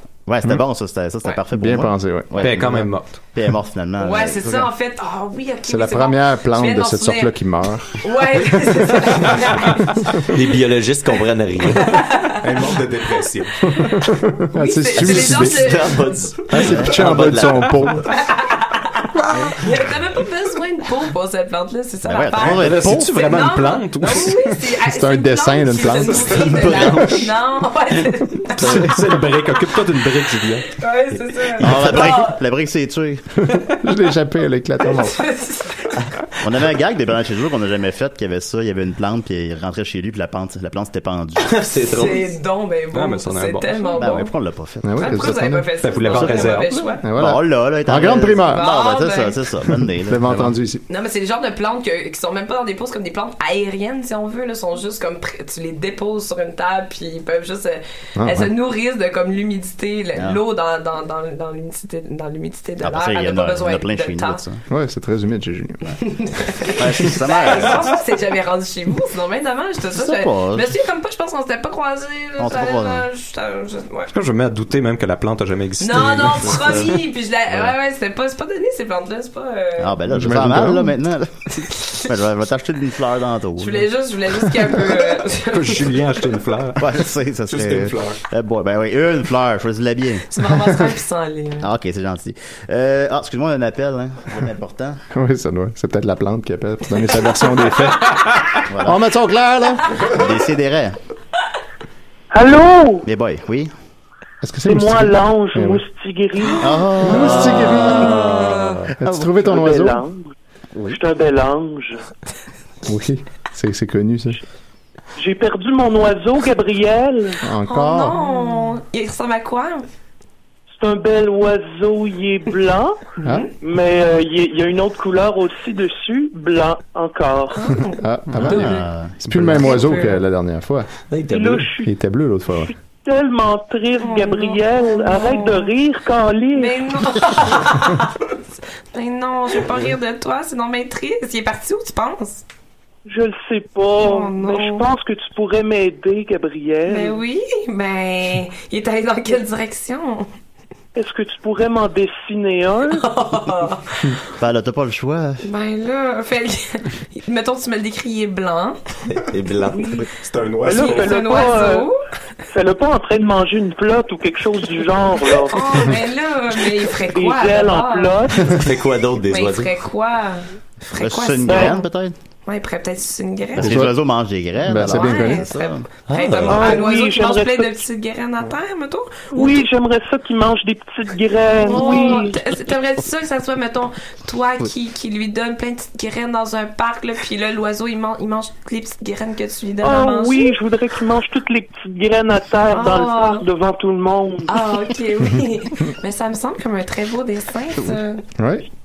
Ouais, c'était bon, ça, c'était, ça, c'était parfait pour Hein? Bien moi. pensé, ouais. Ouais, Puis elle est quand ouais. même morte. Puis elle est morte finalement. Euh, Ouais, c'est ça en fait. Ah oui, ok. C'est oui, la bon. première Je plante viens de m'en cette souvenir. sorte-là qui meurt. Ouais, c'est ça. Les biologistes comprennent rien. Un monde de dépression. Ah, tu sais, c'est- c'est les gens suicidé. de- En bas Ah, c'est pitché en bas de son pot. Il y avait même pas besoin de peau pour cette plante-là, c'est ça Ben ouais, l'affaire. attends, là, c'est-tu vraiment une Non, plante ou- non, oui, c'est ah, C'est un dessin d'une qui se plante. nourrit C'est une de branche. la- Non, ouais, c'est- C'est c'est une brique. Occupe-toi d'une brique, Julien. ouais, c'est ça. Ah, ben, la, brique, Ah, la brique s'est tuée. Je l'ai échappé, elle éclate en mort. On avait un gag des branches chez nous qu'on n'a jamais fait, qu'il y avait ça, il y avait une plante, puis il rentrait chez lui, puis la plante, la plante s'était pendue. c'est drôle. C'est donc ben Ah, bon, mais ça en est c'est bon. tellement Ben ouais, bon. pourquoi on l'a pas fait? Ah oui, Ah, Pourquoi vous vous avez êtes pas fait ça? Ben, vous l'avez C'est en un réserve. mauvais choix. Ben voilà. Bon, là, là, est En grande primeur. Non, ben, c'est Ah, ben. ça, c'est ça. Bonne idée, Vous là. l'avez entendu ici. Non, mais c'est le genre de plantes que- qui sont même pas dans des poses comme des plantes aériennes, si on veut. Là, sont juste comme pr- tu les déposes sur une table, puis ils peuvent juste. euh, Ah, elles ouais. se nourrissent de comme l'humidité, le- Ah. l'eau dans, dans, dans, dans l'humidité dans l'humidité de Ah, l'air. parce qu'il y Elle en n'a pas a- il y en besoin a plein de chez nous, temps. ça. Ouais, c'est très humide chez Julien. Ouais, c'est ça, Ben, je mère. pense que c'est jamais rendu chez vous, sinon bien dommage, tout Je ça. sais Je, pas. je me suis comme pas, je pense qu'on s'était pas croisés. là, On s'est ça pas allait, croisés. là, je- je- ouais. Quand je me mets à douter même que la plante a jamais existé. Non, non, C'est- promis! Puis je l'ai. Ouais, ouais, c'était pas, c'est pas donné ces plantes-là, c'est pas. euh, Ah, ben là, je me J'imagine sens mal, bien. là, maintenant. là. Ben, je vais- je vais t'acheter une fleur dans ton. Je voulais juste, je voulais juste qu'il y ait un peu. euh, Julien a acheté une fleur. Ouais, je sais, ça Juste serait... une fleur. Eh boy, ben oui, une fleur, choisis-la bien. Tu m'en ramasseras un pissenlit. Ah, ok, c'est gentil. Euh, ah, excuse-moi, un appel, hein. C'est important. Oui, ça doit. C'est peut-être la plante qui appelle pour donner sa version des faits. On met ça au clair, là. Décidérez. Allô? Les boys, oui. Est-ce que C'est moi l'ange Eh oui. moustigri. Ah, Moustigri. As-tu trouvé ton oiseau? Je suis un bel ange. Oui, c'est c'est connu, ça. J'ai perdu mon oiseau, Gabriel. Encore. Oh non! Il ressemble à quoi? C'est un bel oiseau, il est blanc, Ah. mais euh, il, est- il y a une autre couleur aussi dessus, blanc encore. Oh. Ah, pas mal. Ah. C'est plus le même Bleu. oiseau que la dernière fois. Il était bleu. Il était bleu l'autre fois. ouais. Tellement triste, Gabriel. Arrête de rire, Oh Calis. Mais non! Mais Ben non, je vais pas rire de toi, sinon mais triste. Il est parti où, tu penses? Je le sais pas, Oh mais je pense que tu pourrais m'aider, Gabriel. Ben oui, ben. Il est allé dans quelle direction? Est-ce que tu pourrais m'en dessiner un? Ben là, t'as pas le choix. Ben là, fait, mettons, tu me le décris, il est blanc. Et blanc. C'est un Mais oiseau. là, C'est un fais-le pas, oiseau. euh, fais-le pas en train de manger une plotte ou quelque chose du genre, là. Mais Oh, ben là, mais il ferait quoi? Des ailes en d'abord? plotte. Fait quoi d'autre des Mais il oiseaux? ferait quoi? Il ferait Ben, quoi? c'est une sinon? graine, peut-être? Ouais, il ferait peut-être sucer une graine. Parce que les oiseaux mangent des graines. Ben, c'est alors. bien Ouais, connu. ça. Ah. Hey, comme Ah, un oui, oiseau qui mange j'aimerais plein ça. de petites graines à terre, mettons. Oui, j'aimerais ça qu'il mange des petites graines. Oh, oui. t'a- T'aimerais ça que ça soit, mettons, toi qui, qui lui donne plein de petites graines dans un parc, là, puis là, l'oiseau, il, man- il mange toutes les petites graines que tu lui donnes à Oh manger. oui, je voudrais qu'il mange toutes les petites graines à terre dans le Ah. parc devant tout le monde. Ah, ok, oui. Mais ça me semble comme un très beau dessin, ça. Oui.